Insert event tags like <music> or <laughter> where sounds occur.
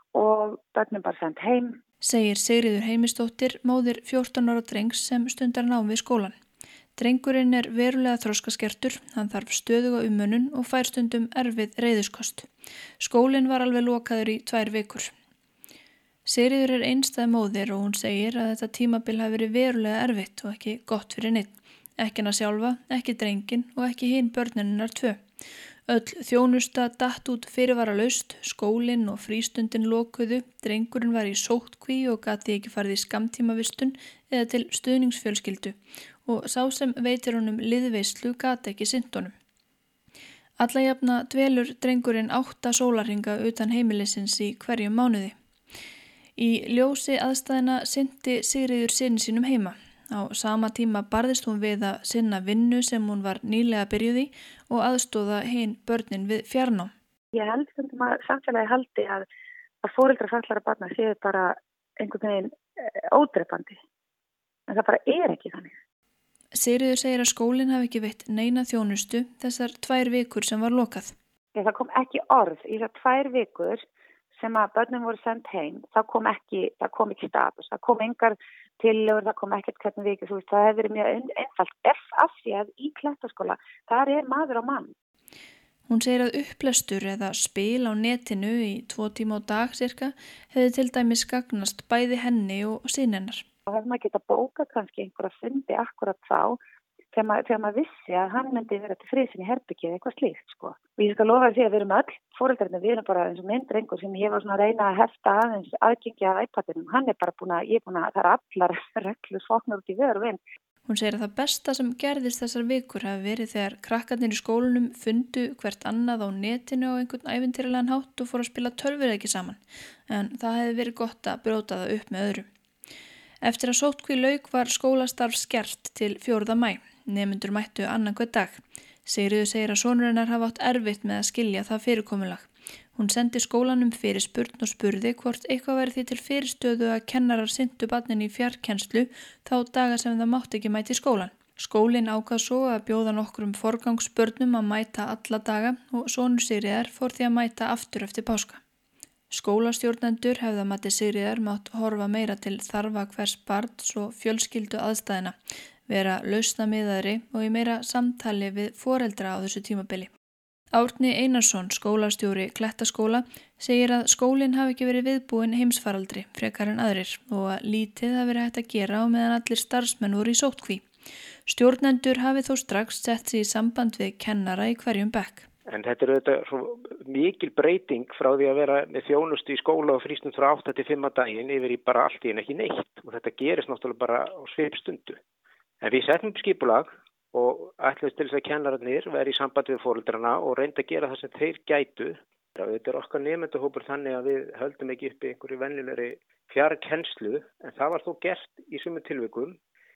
og börnum bara sendt heim. Segir Sigriður Heimistóttir, móðir 14 ára drengs sem stundar nám við skólan. Drengurinn er verulega þróskaskertur, hann þarf stöðuga umönun og fær stundum erfið reyðuskost. Skólinn var alveg lokaður í tvær vikur. Sigriður er einstað móðir og hún segir að þetta tímabil hafi verið verulega erfitt og ekki gott fyrir neitt. Ekki hana sjálfa, ekki drengin og ekki hinn börninnar tvö. Öll þjónusta datt út fyrirvara laust, skólinn og frístundin lokuðu, drengurinn var í sóttkví og gati ekki farið í skamtímavistun eða til stuðningsfjölskyldu og sá sem veitir honum liðveislu gati ekki sindunum. Alla jafna dvelur drengurinn átta sólarhinga utan heimilisins í hverju mánuði. Í ljósi aðstæðina syndi Sigriður sinni sínum heima. Á sama tíma barðist hún við að sinna vinnu sem hún var nýlega byrjuð í og aðstóða hinn börnin við fjarná. Ég held samfélagi haldi að, að fórildra fallara barna séu bara einhvern veginn eh, ódreifandi. En það bara er ekki þannig. Sigriður segir að skólinn hafi ekki veitt neina þjónustu þessar tvær vikur sem var lokað. Það kom ekki orð í þessar tvær vikur sem að börnum voru sendt heim. Það kom ekki, það kom ekki status. Það kom engar tillögur, það kom ekkert hvernig vikið, það hefur verið mjög einfalt. F af því að í klættaskóla, þar er maður á mann. Hún segir að upplestur eða spil á netinu í tvo tíma á dag cirka hefði til dæmis gagnast bæði henni og sinennar. Það hefði maður geta bóka kannski einhverja fundi akkurat þá þegar maður, maður vissi að hann myndi vera til friðsinn í herbyggið eitthvað slíkt sko. Og ég skal lofa því að við erum öll fóröldarinn, við erum bara eins og myndrengur sem ég var svona að reyna að hefta aðeins aðgengja af iPadinum. Hann er bara búin að, ég er búin að, það er allar <laughs> reglur svoknur út í og vinn. Hún segir að það besta sem gerðist þessar vikur hafi verið þegar krakkarnir í skólunum fundu hvert annað á netinu og einhvern æfintýrlegan hátt og fór að spila törfurleiki saman. En það hefði verið gott að bróta það upp með öðrum. Eftir að sótkví lauk var skólastarf skert til fjórða mæ. Nefnundur mættu annarkvæð dag. Sigriður segir að sonurinnar hafa átt erfitt með að skilja það fyrirkomulag. Hún sendi skólanum fyrir spurn og spurði hvort eitthvað verið því til fyrirstöðu að kennarar syndu barnin í fjarkenslu þá daga sem það mátt ekki mæti skólan. Skólinn ákvað svo að bjóða nokkur um forgangsbörnum að mæta alla daga og sonur Sigriðar fór því að mæta aftur eftir páska. Skólastjórnendur hefða mati Sigriðar mátt horfa meira til þarfa hvers barns og fjölskyldu aðstæðina vera lausnamiðari og í meira samtali við foreldra á þessu tímabili. Árni Einarsson, skólastjóri Klettaskóla, segir að skólinn hafi ekki verið viðbúin heimsfaraldri frekar en aðrir og að lítið hafi verið hægt að gera á meðan allir starfsmenn voru í sótkví. Stjórnendur hafi þó strax sett sér í samband við kennara í hverjum bekk. En þetta er auðvitað mikil breyting frá því að vera með þjónustu í skóla og frístund frá 8-5 daginn yfir í bara allt í en ekki neitt og þetta gerist náttúrulega bara á sveipstundu. En við setjum skipulag og ætlumst til þess að kennararnir veri í samband við fóröldrarna og reynda að gera það sem þeir gætu. Þetta er okkar nefndahópur þannig að við höldum ekki upp í einhverju vennilegri fjarkennslu en það var þó gert í sumu tilvikum.